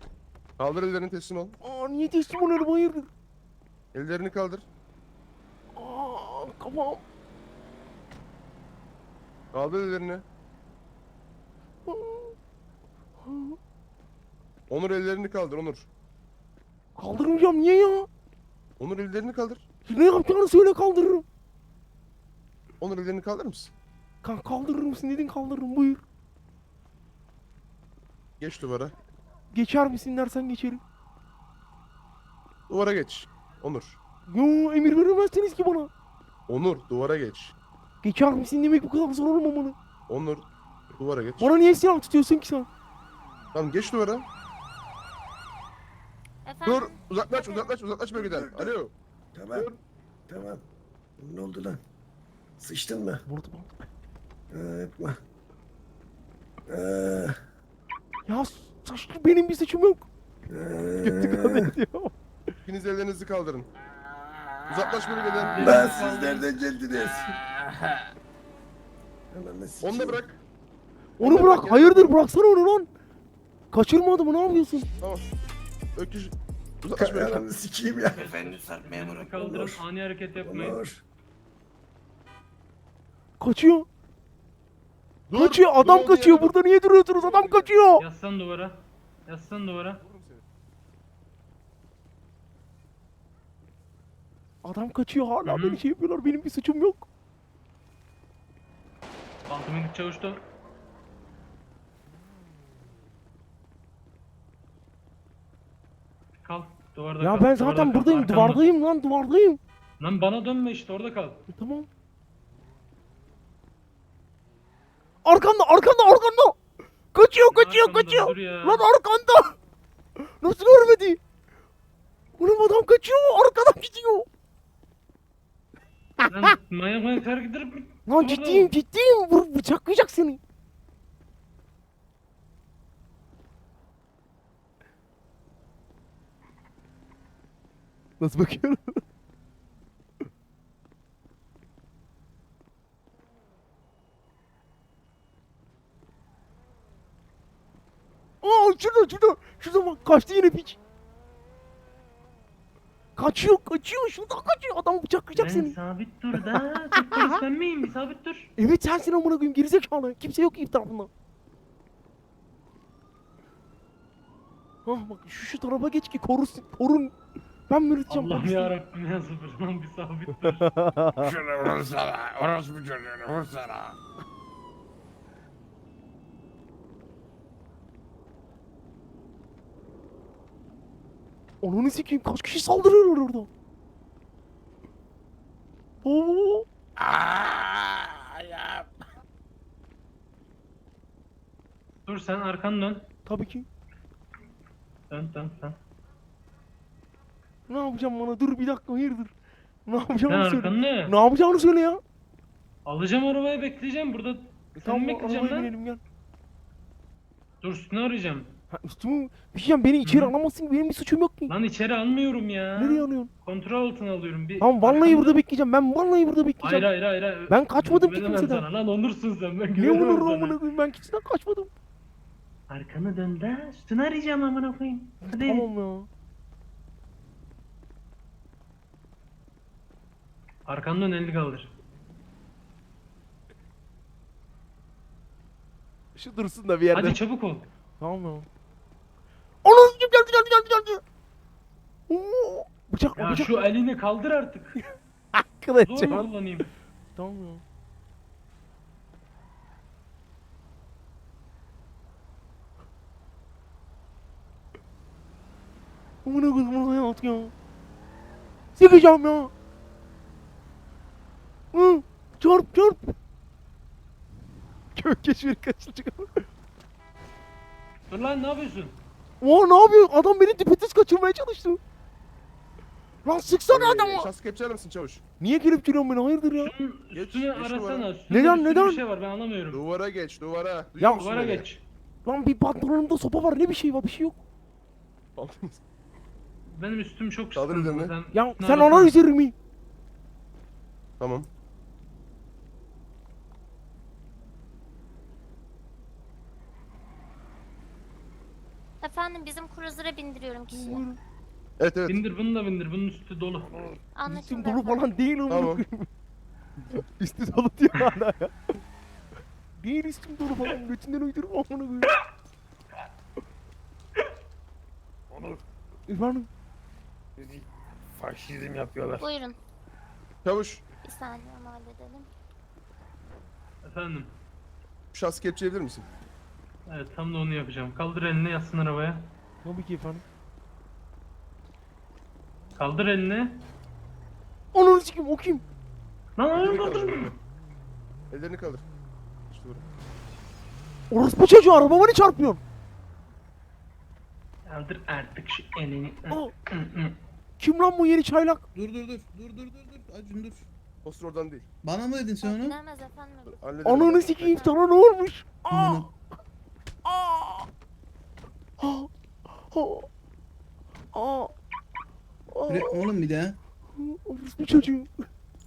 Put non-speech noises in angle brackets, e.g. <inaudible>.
Kaldır ellerini teslim ol. Aa niye teslim oluyorum hayırdır? Ellerini kaldır. Aa kafam. Kaldır ellerini. Onur ellerini kaldır Onur. Kaldırmayacağım niye ya? Onur ellerini kaldır. Ne yapacağını söyle kaldırırım. Onur ellerini kaldırır mısın? Kan kaldırır mısın dedin kaldırırım buyur. Geç duvara. Geçer misin dersen geçerim. Duvara geç. Onur. Yo emir veremezsiniz ki bana. Onur duvara geç. Geçer misin demek bu kadar zor olmamalı. Onur duvara geç. Bana niye silah tutuyorsun ki sen? Tamam geç duvara. Efendim? Dur uzaklaş uzaklaş uzaklaş bölgeden. Alo. Tamam. Dur. Tamam. Ne oldu lan? Sıçtın mı? Vurdum. Ee, yapma. Ee, Ya saçlı benim bir suçum yok. Kötü kadın diyor. İkiniz ellerinizi kaldırın. Uzaklaş bölgeden. Lan siz nereden geldiniz? Onu da bırak. Onu bırak. Hayırdır bıraksana onu lan. Kaçırma adamı ne yapıyorsun? Tamam. Öküz. Uzaklaş bölgeden. Sikeyim ya. Efendim sarp memurum. Kaldırın ani hareket yapmayın. Kaçıyor. Dur, kaçıyor. dur Adam kaçıyor. bak. Burada niye duruyorsunuz? Adam kaçıyor. Yaslan duvara. Yaslan duvara. Vururum seni. Adam kaçıyor hala Hı beni şey yapıyorlar. Benim bir suçum yok. Baltımın çavuşta. Kal. Duvarda Ya kal. ben duvarda zaten kal, buradayım. arkamda. Duvardayım lan duvardayım. Lan bana dönme işte orada kal. E, tamam. Arkanda arkanda arkanda. Kaçıyor kaçıyor Arkamda, kaçıyor. dur ya. Lan arkanda. Nasıl görmedi? Oğlum adam kaçıyor. Arkadan gidiyor. Lan manyak manyak hareket edip Lan ciddiyim ciddiyim. Vur bıçaklayacak seni. Nasıl bakıyorum? <laughs> Aa şurada şurada. Şurada bak kaçtı yine piç. Kaçıyor kaçıyor şurada kaçıyor. Adam bıçaklayacak Lan seni. sabit dur da. Tek polis ben miyim? Bir sabit dur. Evet sensin amına koyayım gerizekalı. Kimse yok etrafında. Ah bak şu, şu tarafa geç ki korusun, korun. Ben mi üreteceğim Allah'ım polisi? yarabbim ya sabır lan bir sabit dur. <laughs> Şunu vursana. Orospu çocuğunu vursana. Ananı sikeyim kaç kişi saldırıyorlar orada. Oo. Dur sen arkanı dön. Tabii ki. Dön dön dön. Ne yapacağım bana? Dur bir dakika hayırdır? Ne Sen yapacağımı söyle. arkanı ne? Ne yapacağını söyle ya. Alacağım arabayı bekleyeceğim burada. Sen mi bekleyeceğim arabaya lan? binelim gel. Dur üstüne arayacağım. Ha, üstümü bir şey diyeceğim, beni içeri Hı. alamazsın benim bir suçum yok ki. Lan içeri almıyorum ya. Nereye alıyorsun? Kontrol altına alıyorum. Bir Tamam vallahi burada bekleyeceğim. Ben vallahi burada Hayır bekleyeceğim. hayır hayır. hayır. Ben kaçmadım ki Güvenemem kimseden. Sana. Lan onursun sen ben Ne güvenemem olur sana. amına koyayım ben kimseden kaçmadım. Arkanı dön de üstüne arayacağım amına koyayım. Hadi. Tamam ya. Arkanı dön elini kaldır. Şu dursun da bir yerde. Hadi çabuk ol. Tamam ya. Anam geldi geldi geldi geldi. Oo, bıçak Ya bıçak. şu elini kaldır artık. <laughs> Kılıç Zor ya. kullanayım? Tamam ya. Amına koyayım hayat ya. Sıkacağım ya. Hı, çarp çarp. Kök keşfir kaçacak. Dur lan ne yapıyorsun? Oha ne yapıyor? Adam beni dipetis kaçırmaya çalıştı. Lan sıksana adamı. Şahsı kepçeler misin çavuş? Niye kelepçeliyorsun beni? Hayırdır ya? Geç, geç arasana. duvara. Neden, bir sürü neden? Bir şey var ben anlamıyorum. Duvara geç duvara. Duyuyor Ya- musun Duvara beni? geç. Lan bir pantolonumda sopa var. Ne bir şey var? Bir şey yok. Benim üstüm çok Kaldır sıkıntı. üzerine. Ya sen ana üzeri mi? Tamam. Efendim bizim kruzere bindiriyorum kişiyi. Evet evet. Bindir bunu da bindir. Bunun üstü dolu. Anlaşıldı dolu efendim. falan değil amına Tamam. koyayım. <laughs> Üstü dolu diyor hala ya. Değil üstüm dolu falan. Götünden uydurma amına koyayım. Efendim? Faşizm yapıyorlar. Buyurun. Çavuş. Bir saniye onu halledelim. Efendim. Şahsı kepçeleyebilir misin? Evet tam da onu yapacağım. Kaldır elini yatsın arabaya. Tabii ki efendim. Kaldır elini. Ananı sikeyim o kim? Lan ayağım kaldır. Ellerini kaldır. İşte duvara. Orospu çocuğu arabama ne çarpıyorsun? Kaldır artık şu elini. Aa! Kim lan bu yeni çaylak? Dur dur dur. Dur dur dur dur. Acun dur. Poster oradan değil. Bana mı dedin sen onu? Bilemez efendim. Hallederim Ananı sikeyim sana ne olmuş? Aa! Aa! Aa! Aa! Bre oğlum bir daha. Orospu çocuğu.